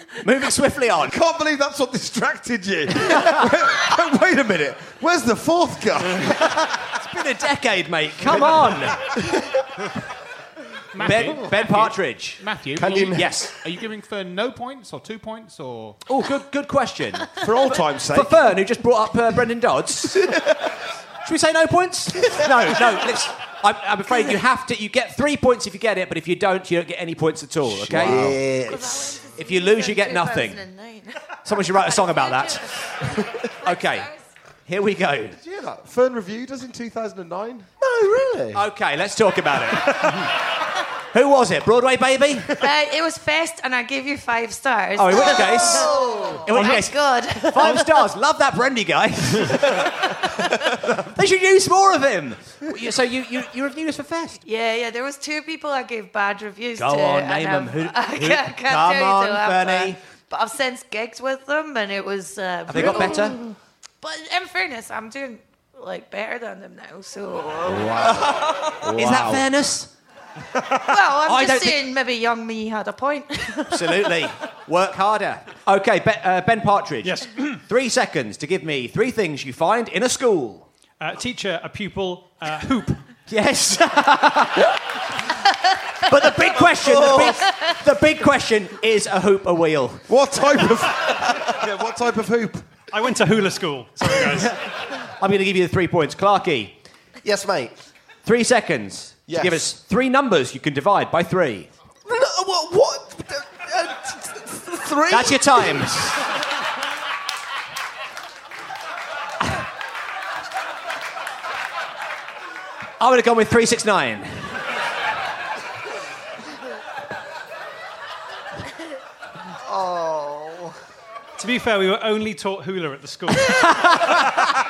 Moving swiftly on. Can't believe that's what distracted you. wait, wait a minute. Where's the fourth guy? It's been a decade, mate. Come on. Ben, ben Partridge. Matthew, Can are you, you- Yes. are you giving Fern no points or two points or? Oh, good, good question. For all time's sake. For Fern, who just brought up uh, Brendan Dodds. Should we say no points? No, no. Let's, I'm, I'm afraid you have to. You get three points if you get it, but if you don't, you don't get any points at all. Okay. If you lose, you get nothing. 2009. Someone should write a song about that. Okay. Here we go. Did you hear that? Fern reviewed us in 2009. No, really? Okay, let's talk about it. Who was it? Broadway Baby? Uh, it was Fest, and I gave you five stars. Oh, Oh, in which case. In which my case, God. Five stars. Love that Brendy guy. they should use more of him. So you, you, you reviewed us for Fest. Yeah, yeah. There was two people I gave bad reviews Go to. on, and name 'em. I've- Who- I who- can't, I can't come tell you on, till after. Fernie. But I've since gigged with them, and it was. Uh, Have they got brutal. better? But in fairness, I'm doing like better than them now. So, Is that fairness? well, I'm I don't just think- saying maybe young me had a point. Absolutely. Work harder. Okay, Be- uh, Ben Partridge. Yes. three seconds to give me three things you find in a school. Uh, teacher, a pupil, uh, hoop. Yes. but the big question, the, big, the big question is a hoop, a wheel. What type of? yeah, what type of hoop? I went to hula school. Sorry, guys. I'm going to give you the three points. Clarky, Yes, mate. Three seconds Yes. to give us three numbers you can divide by three. No, what? what? Uh, th- th- three? That's your time. I would have gone with 369. Oh. To be fair, we were only taught hula at the school.